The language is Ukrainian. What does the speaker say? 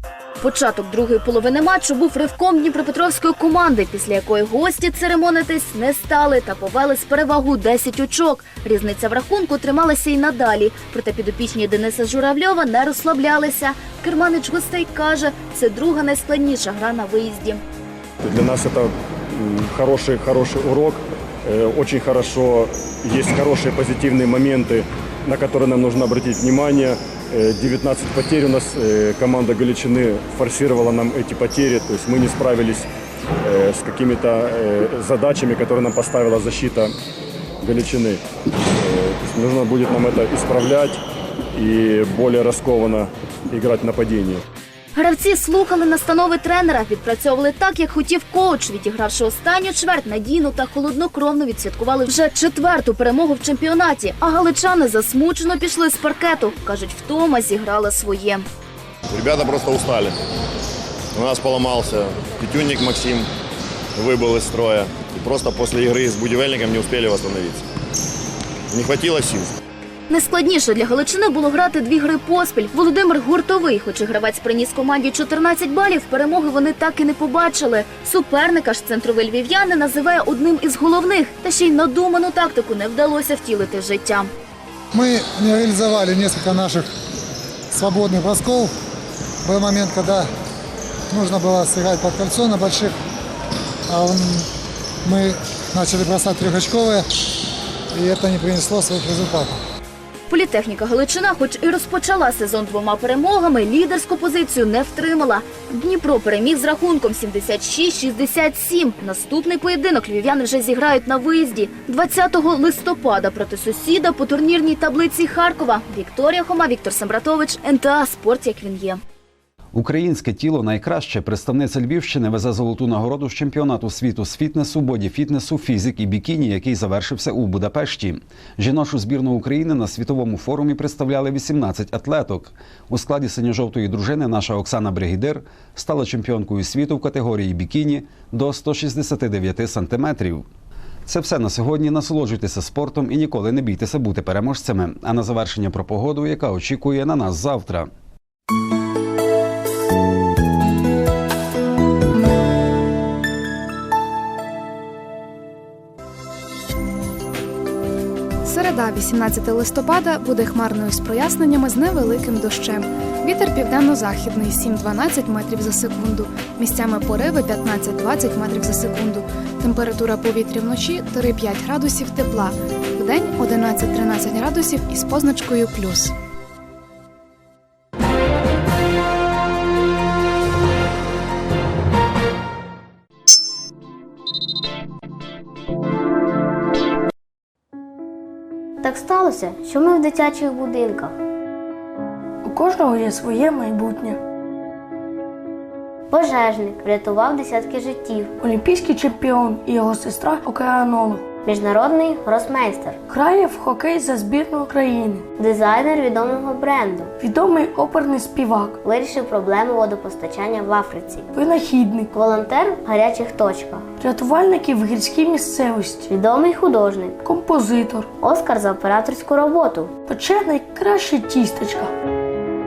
Початок другої половини матчу був ривком Дніпропетровської команди, після якої гості церемонитись не стали та повели з перевагу 10 очок. Різниця в рахунку трималася і надалі. Проте підопічні Дениса Журавльова не розслаблялися. Керманич гостей каже, це друга найскладніша гра на виїзді. Для нас це хороший, хороший урок. Е, очень хорошо, є хорошие позитивні моменти на которые нам нужно обратить внимание. Э, 19 потерь у нас э, команда Галичины форсировала нам эти потери, то есть мы не справились э, с какими-то задачами, которые нам поставила защита Галичины. Нужно будет нам это исправлять и более раскованно играть в нападении. Гравці слухали настанови тренера, відпрацьовували так, як хотів коуч, відігравши останню чверть надійну та холоднокровно відсвяткували вже четверту перемогу в чемпіонаті. А галичани засмучено пішли з паркету. кажуть, втома зіграла своє. Ребята просто устали. У нас поламався пітюнник Максим, вибили з строя. І просто після ігри з будівельником не встигли відновитися. Не вистачило сил. Найскладніше для Галичини було грати дві гри поспіль. Володимир Гуртовий, хоч і гравець приніс команді 14 балів, перемоги вони так і не побачили. Суперника ж центровий львів'яни називає одним із головних, та ще й надуману тактику не вдалося втілити в життя. Ми не реалізували кілька наших свободних бросков. Був момент, коли потрібно було сыграть під кольцо на больших. А мы начали бросать трехочковые, і це не принесло своїх результатів. Політехніка Галичина, хоч і розпочала сезон двома перемогами, лідерську позицію не втримала. Дніпро переміг з рахунком 76-67. Наступний поєдинок львів'яни вже зіграють на виїзді 20 листопада проти сусіда по турнірній таблиці Харкова. Вікторія Хома, Віктор Сембратович, НТА Спорт, як він є. Українське тіло найкраще. Представниця Львівщини везе золоту нагороду з чемпіонату світу з фітнесу, боді-фітнесу, фізик і бікіні, який завершився у Будапешті. Жіночу збірну України на світовому форумі представляли 18 атлеток. У складі синьо-жовтої дружини наша Оксана Бригідир стала чемпіонкою світу в категорії бікіні до 169 сантиметрів. Це все на сьогодні. Насолоджуйтеся спортом і ніколи не бійтеся бути переможцями. А на завершення про погоду, яка очікує на нас завтра. Середа, 18 листопада, буде хмарною з проясненнями з невеликим дощем. Вітер південно-західний 7-12 метрів за секунду. Місцями пориви 15-20 метрів за секунду. Температура повітря вночі 3-5 градусів тепла. Вдень 11-13 градусів із позначкою плюс. Так сталося, що ми в дитячих будинках. У кожного є своє майбутнє. Пожежник врятував десятки життів. Олімпійський чемпіон і його сестра океанолог. Міжнародний гросмейстер. Грає в хокей за збірну України. Дизайнер відомого бренду. Відомий оперний співак. Вирішив проблему водопостачання в Африці. Винахідник. Волонтер в гарячих точках. Рятувальники в гірській місцевості. Відомий художник. Композитор. Оскар за операторську роботу. Пече найкраще тістечка.